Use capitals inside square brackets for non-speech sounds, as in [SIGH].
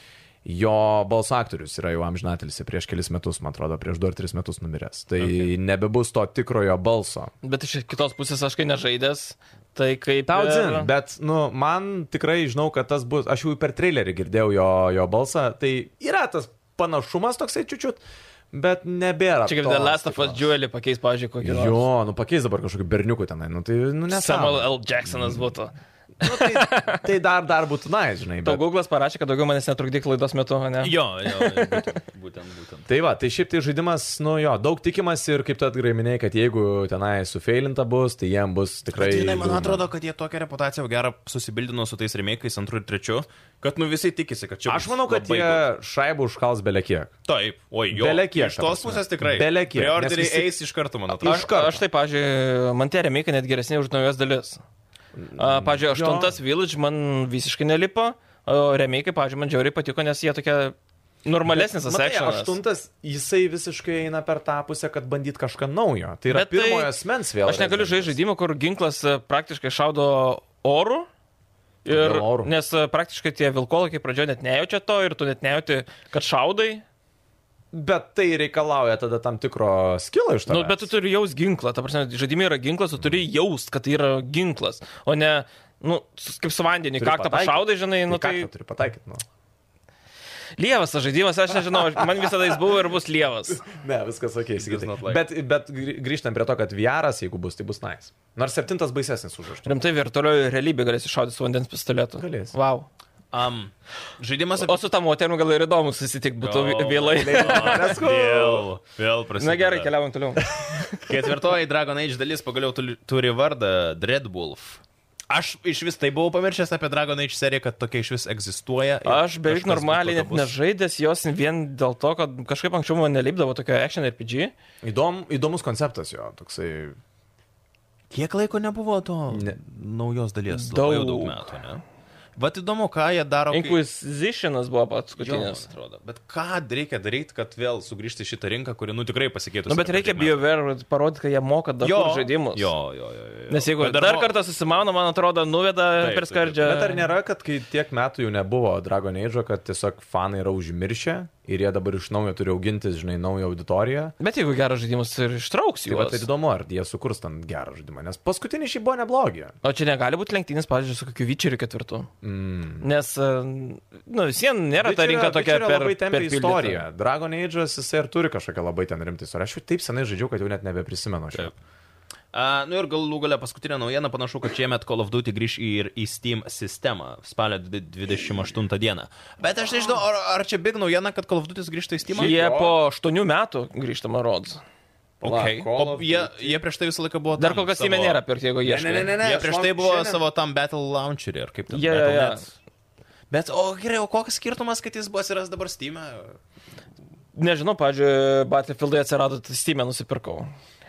Jo balso aktorius yra jau amžinatelis, prieš kelis metus, man atrodo, prieš 2-3 metus numiręs. Tai okay. nebebus to tikrojo balso. Bet iš kitos pusės aš kai nežaidęs, tai kaip... Tau ir- dzin, bet, nu, man tikrai žinau, kad tas bus, aš jau per trailerį girdėjau jo, jo balsą, tai yra tas panašumas toksai čiučiut, bet nebėra. Čia kaip tos The Last of Us tikros. Jewelį pakeis, pažiūrėjau, kokį nors. Jo, nu pakeis dabar kažkokį berniukų tenai, nu tai, nu Samuel nesąmonė. L. Jacksonas būtų. Nu, tai, tai dar, dar būtų, na, žinai, Tau bet. Google'as parašė, kad daugiau manęs netrukdyk laidos metu, ne? Jo, jo, būtent, būtent. būtent. Tai va, tai šiaip tai žaidimas, nu jo, daug tikimas ir kaip tu atgraiminėjai, kad jeigu tenai sufeilinta bus, tai jiem bus tikrai... Bet, žinai, man liūdna. atrodo, kad jie tokią reputaciją gerą susibildino su tais remėkais antrų ir trečių, kad nu visi tikisi, kad čia... Aš bus manau, kad labai jie daug. šaibų užkals belekiek. Taip, oi, jo. Belekiek, Iš ta tos prasme. pusės tikrai. Belekiek, nes Preorderiai visi- eis iš karto, man atrodo. Aš, Iš karto. aš tai, pažiūrėjau, man tie remikai net geresni už naujas dalis. A, Pavyzdžiui, Jo. aštuntas Village man visiškai nelipo, o remikai, pažiūrėjau, man džiauriai patiko, nes jie tokie normalesnis Matai, asmeniškas. tai aštuntas, jisai visiškai eina per tą pusę, kad bandyt kažką naujo. Tai yra Bet tai- pirmojo asmens vėl. Aš negaliu žaisti žaidimą, kur ginklas a, praktiškai šaudo oru. Ir, Kodėl oru? nes a, praktiškai tie vilkolakiai pradžioje net nejaučia to ir tu net nejauti, kad šaudai. Bet tai reikalauja tada tam tikro skilo iš to. Nu, bet tu turi jaust ginklą, ta prasme, žaidime yra ginklas, tu turi jaust, kad tai yra ginklas, o ne, nu, su- kaip su vandeniu, kaktą pašaudai, žinai, nu tai... Turi pataikyti, nu. Lievas tas žaidimas, aš nežinau, aš- man visada jis buvo ir bus [LAUGHS] lievas. Ne, viskas ok, does sakytai. not like. Bet, bet grį- grįžtam prie to, kad VR, jeigu bus, tai bus nice. Nors septintas baisesnis už [LAUGHS] aštuntą. Rimtai virtualioje realybėje galėsi šaudyti su vandens pistoletu. Galėsi. Wow. Um, žaidimas O su tą moterim gal ir įdomu susitikti būtų vi- vėlai. Let's go. Vėl, vėl prasideda. Na gerai, [LAUGHS] keliaujam toliau. Ketvirtoji Dragon Age dalis pagaliau tuli- turi vardą Dreadwolf. Aš iš vis tai buvau pamiršęs apie Dragon Age seriją, kad tokia iš vis egzistuoja. ir Aš beveik kažkas bus normaliai net tokio bus. nežaidęs jos vien dėl to, kad kažkaip anksčiau man nelipdavo tokio action RPG. Įdom, įdomus konceptas jo, toksai. Kiek laiko nebuvo to Ne. naujos dalies? Daug, Daug. daug metų, ne? Vat įdomu, ką jie daro. kai- Inquisitionas Jo, buvo man paskutinis. atrodo. Bet ką reikia daryti, kad vėl sugrįžti į šitą rinką, kuri, nu, tikrai pasikeitus. Nu, bet reikia BioWare parodyti, kad jie moka dar jo, žaidimus. Jo, jo, jo, jo. Nes jeigu Bet dar mo- kartą susimauna, man atrodo, nuveda Taip, per skardžią. taip, Bet ar nėra, kad kai tiek metų jau nebuvo Dragon Age, kad tiesiog fanai yra užmiršę ir jie dabar iš naujo turi augintis, žinai, naują auditoriją? Bet jeigu geras žaidimas ir ištrauks Tai jų. va, tai įdomu, ar jie sukurs ten gerą žaidimą, nes paskutinis šiaip buvo neblogi. O čia negali būti lenktynis, pavyzdžiui, su kokiu Vyčeriu ketvirtu. Mm. Nes, e, nu, vis vien nėra ta rinka tokia Witcherio per, labai per tempia istorija. Dragon Age'as jisai ir turi kažkokią labai ten rimtą istoriją. Aš jau taip senai žaidžiau, kad jau net nebeprisimenu šio. Taip. A, nu ir galų galę paskutinė naujiena, panašu, kad šiemet Call of Duty grįž į, ir į Steam sistemą spalio dvi- 28 dieną. Bet aš nežinau, ar, ar čia big naujiena, kad Call of Duty grįžta į Steam? Jie po 8 metų grįžtama rods. Okay. Pala, Call O of jie, jie prieš tai visą laiką buvo... Dar tam kol kas jame savo- nėra pirkti, jeigu jie. Ne, jie prieš tai buvo šiandien- savo tam Battle Launcherį, ar kaip ten. Jo, jo, jo. Battle.net. Bet, o gerai, o koks skirtumas, kad jis buvo atsiras dabar Steam'e? Nežinau, pavyzdžiui, Battlefield'ai atsirado, tai Steam'e nusipirkau.